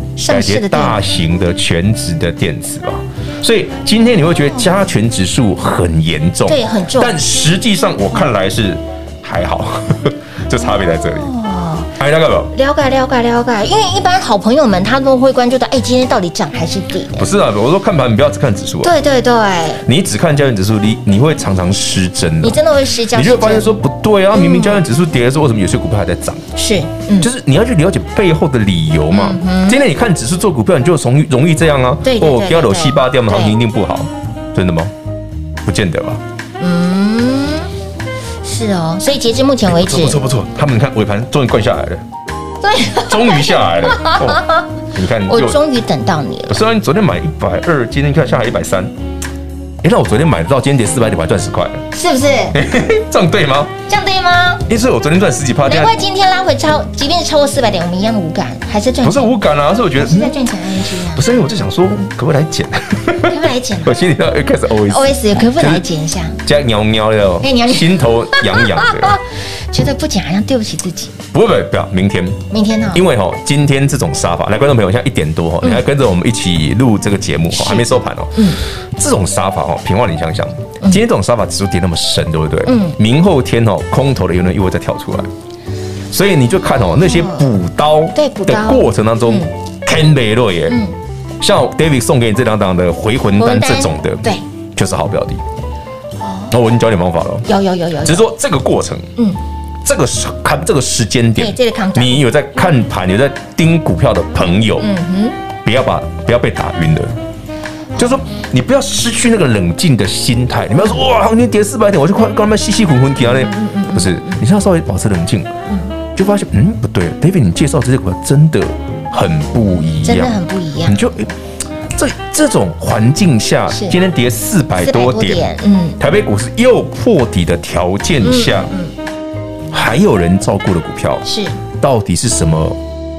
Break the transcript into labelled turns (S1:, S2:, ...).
S1: 上
S2: 改
S1: 市
S2: 跌
S1: 的电
S2: 大
S1: 子
S2: 型的全值的电子吧。所以今天你会觉得加权指数很严重，
S1: 对很重
S2: 但实际上我看来是还好， 这差别在这里。
S1: 哦，
S2: 还有那个
S1: 了解了解了解，因为一般好朋友们他都会关注到，哎，今天到底涨还是跌？
S2: 不是啊，我说看盘你不要只看指数啊，
S1: 对对对，
S2: 你只看加权指数，你你会常常失真啊的
S1: 你。真的会失焦，
S2: 你就会发现
S1: 失焦
S2: 说不对啊，明明交易指数跌的时候，为什么有些股票还在涨？
S1: 是，嗯，
S2: 就是你要去了解背后的理由嘛。今天你看指数做股票，你就容易容易这样啊。
S1: 对对对
S2: 哦，
S1: 对
S2: 不要裸戏八掉，我们
S1: 对
S2: 行情一定不好，真的吗？不见得吧。
S1: 嗯，是哦，所以截至目前为止，
S2: 不错不错，他们你看尾盘终于灌下 来了，
S1: 对，
S2: 终于下来了。哦，你看
S1: 我
S2: 又
S1: 终于等到你了，
S2: 虽然昨天买一百二，今天看下来一百三。哎，那我昨天买得到，今天跌四百点，我还赚十 块，
S1: 是不是？
S2: 这样对吗？
S1: 这样对吗？
S2: 因为所以我昨天赚十几趴，今
S1: 难
S2: 天
S1: 怪今天拉回超，即便是超过四百点，我们一样无感，还是赚
S2: 不是
S1: 钱，
S2: 无感啊，而是我觉得
S1: 还是在
S2: 嗯
S1: 赚钱 ING 啊
S2: 不，是，因为我就想说，可不可以来捡？
S1: 可不可以来减
S2: 我心里要开始哦 OS，
S1: ？OS 可不可以来减一下？
S2: 加喵喵的哦
S1: 哦哎喵，喵
S2: 心头痒痒 的。
S1: 觉得不减好像对不起自己。
S2: 不会不会，不要，明天，
S1: 明天呢？
S2: 因为哈，今天这种杀法，来，观众朋友，现在一点多哈，你还跟着我们一起录这个节目
S1: 嗯是
S2: 哈，还没收盘哦。
S1: 嗯
S2: 这种杀法哦，平话你想想，今天这种杀法指数跌那么深，对不对？
S1: 嗯
S2: 明后天哦，空头的言论又会再跳出来，所以你就看哦，那些补刀
S1: 嗯对补刀
S2: 的过程当中，天雷落耶。
S1: 嗯
S2: 像 David 送给你这两档的回魂
S1: 回
S2: 丹
S1: 魂丹
S2: 这种的，
S1: 对，
S2: 就是好标的。那我已经教你方法了哦，
S1: 有有有有有，
S2: 只是说这个过程，
S1: 嗯，
S2: 这个时看这个时间点，
S1: 对这个看法
S2: 你有在看盘、有在盯股票的朋友，
S1: 嗯哼，
S2: 不要把不要被打晕了。就是说，你不要失去那个冷静的心态。你不要说哇，今天跌四百点，我就快跟他们稀稀混混跌
S1: 嗯
S2: 了。不是，你现在稍微保持冷静，就发现嗯不对，David，你介绍这些股票真的很不一样，
S1: 真的很不一样
S2: 你，就诶这这种环境下，
S1: 是
S2: 今天跌四百
S1: 400
S2: 多点，
S1: 嗯，
S2: 台北股市又破底的条件下，
S1: 嗯
S2: 还有人照顾的股票，
S1: 是，
S2: 到底是什么